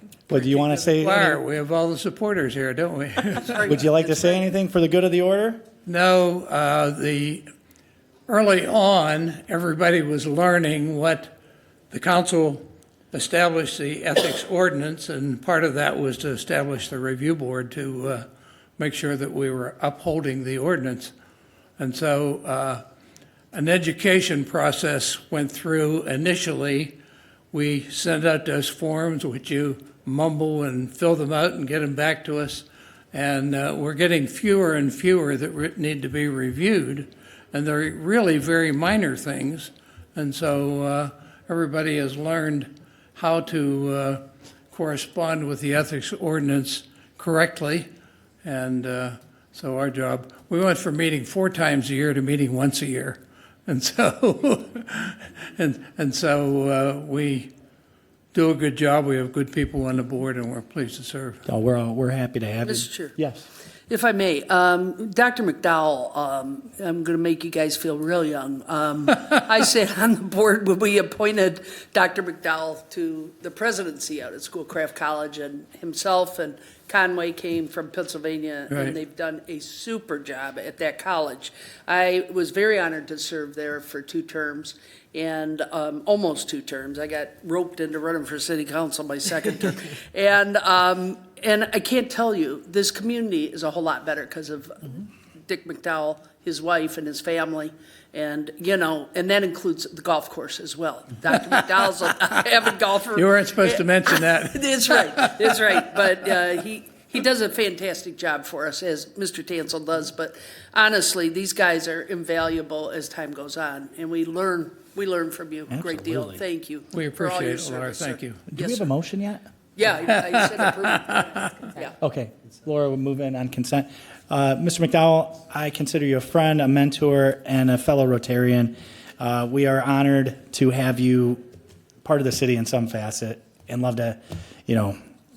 But do you want to say, Laura, we have all the supporters here, don't we? would you like to say anything for the good of the order? No, uh, the, early on, everybody was learning what the council established the ethics ordinance, and part of that was to establish the review board to uh, make sure that we were upholding the ordinance. And so uh, an education process went through initially. We sent out those forms, which you mumble and fill them out and get them back to us. And uh, we're getting fewer and fewer that re- need to be reviewed, and they're really very minor things. And so uh, everybody has learned how to uh, correspond with the ethics ordinance correctly. And uh, so our job, we went from meeting four times a year to meeting once a year. And so, and, and so uh, we do a good job. We have good people on the board and we're pleased to serve. Oh, we're, all- we're happy to have you. Mr. Chair. Yes. If I may, um, Dr. McDowell, um, I'm going to make you guys feel real young. Um, I sat on the board when we appointed Dr. McDowell to the presidency out at Schoolcraft College, and himself and Conway came from Pennsylvania, Right. and they've done a super job at that college. I was very honored to serve there for two terms, and um, almost two terms. I got roped into running for city council my second term. And, um, and I can't tell you, this community is a whole lot better because of Mm-hmm. Dick McDowell, his wife, and his family. And, you know, and that includes the golf course as well. Dr. McDowell's an avid golfer. You weren't supposed to mention that. That's right. That's right. But uh, he he does a fantastic job for us, as Mr. Tansel does. But honestly, these guys are invaluable as time goes on, and we learn we learn from you a great deal. Absolutely. Thank you. We for all your appreciate it, Laura. service, sir. Thank you. Do we Yes, have a sir. motion yet? Yeah, I- I said approve. Yeah. Okay, Laura, we'll move in on consent. Uh, Mr. McDowell, I consider you a friend, a mentor, and a fellow Rotarian. Uh, We are honored to have you part of the city in some facet, and love to, you know,